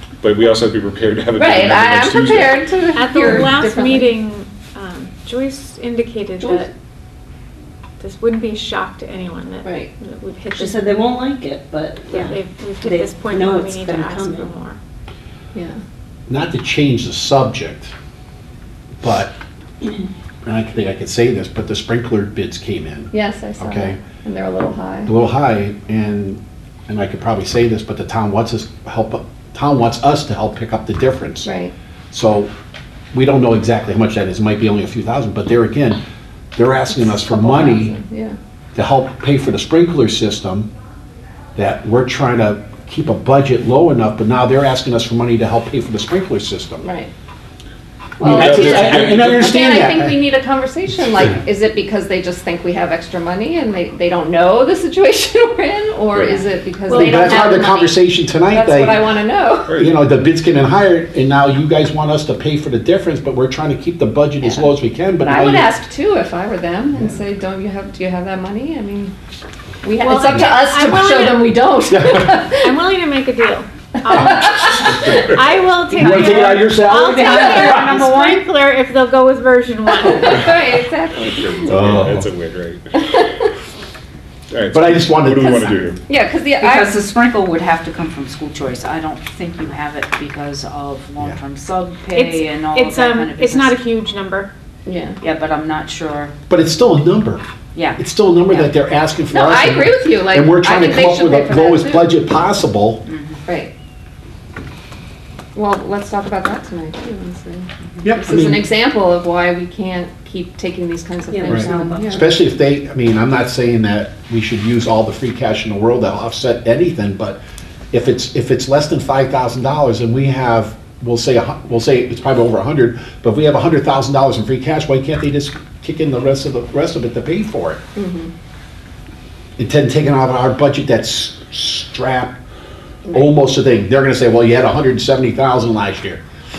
But we also have to be prepared to have a meeting Right, I next am Tuesday. prepared to hear At the last differently. meeting, um, Joyce indicated Joyce? that this wouldn't be a shock to anyone that Right. that we've hit She this, said they won't like it, but. yeah, uh, they've- we've hit They this point know where we it's need to been ask for coming. more. Yeah. not to change the subject, but, and I think I could say this, but the sprinkler bids came in Yes, I saw Okay. that. And they're a little high. a little high, and, and I could probably say this, but the town wants us help, town wants us to help pick up the difference. Right. So, we don't know exactly how much that is, might be only a few thousand, but there again, they're asking us for Couple money thousand, Yeah. to help pay for the sprinkler system, that we're trying to keep a budget low enough, but now they're asking us for money to help pay for the sprinkler system. Right. Well, that's- again, I- I- and I understand Again, I that. think we need a conversation, like, is it because they just think we have extra money and they, they don't know the situation we're in? Or Right. is it because Well, they don't have That's the how money? the conversation tonight, That's what I they, wanna know. you know, the bids came in higher, and now you guys want us to pay for the difference, but we're trying to keep the budget as Yeah. low as we can, but But now I would you- ask too if I were them and say, don't you have, do you have that money? I mean, we, ha- Well, it's up to I- us I to wanna- show them we don't. I'm willing to make a deal. Um, I will take You wanna take it out care, of I'll your salary? take care of number one sprinkler if they'll go with version one. Right, exactly. Oh. That's a win, right? All right, But I just wanted What do we to- want to do? Yeah, cause the, Because I, the sprinkle would have to come from school choice. I don't think you have it because of long-term sub pay and all of It's, that um, kind of it's not a business. huge number. yeah. Yeah, but I'm not sure, But it's still a number, yeah. it's still a number Yeah. that they're asking for No, us. I and- agree with you, like. And we're I trying to think they come up should with pay for the that, lowest too. budget possible. Right. Well, let's talk about that tonight too and see. Yep, This I is an mean, example of why we can't keep taking these kinds of Yeah, things Right. on. Yeah. especially if they, I mean, I'm not saying that we should use all the free cash in the world to offset anything, but if it's, if it's less than five thousand dollars and we have, we'll say, a hu- we'll say it's probably over a hundred, but if we have a hundred thousand dollars in free cash, why can't they just kick in the rest of the, rest of it to pay for it? Instead of taking out of our budget that's strapped, almost a thing, they're gonna say, well, you had a hundred and seventy thousand last year.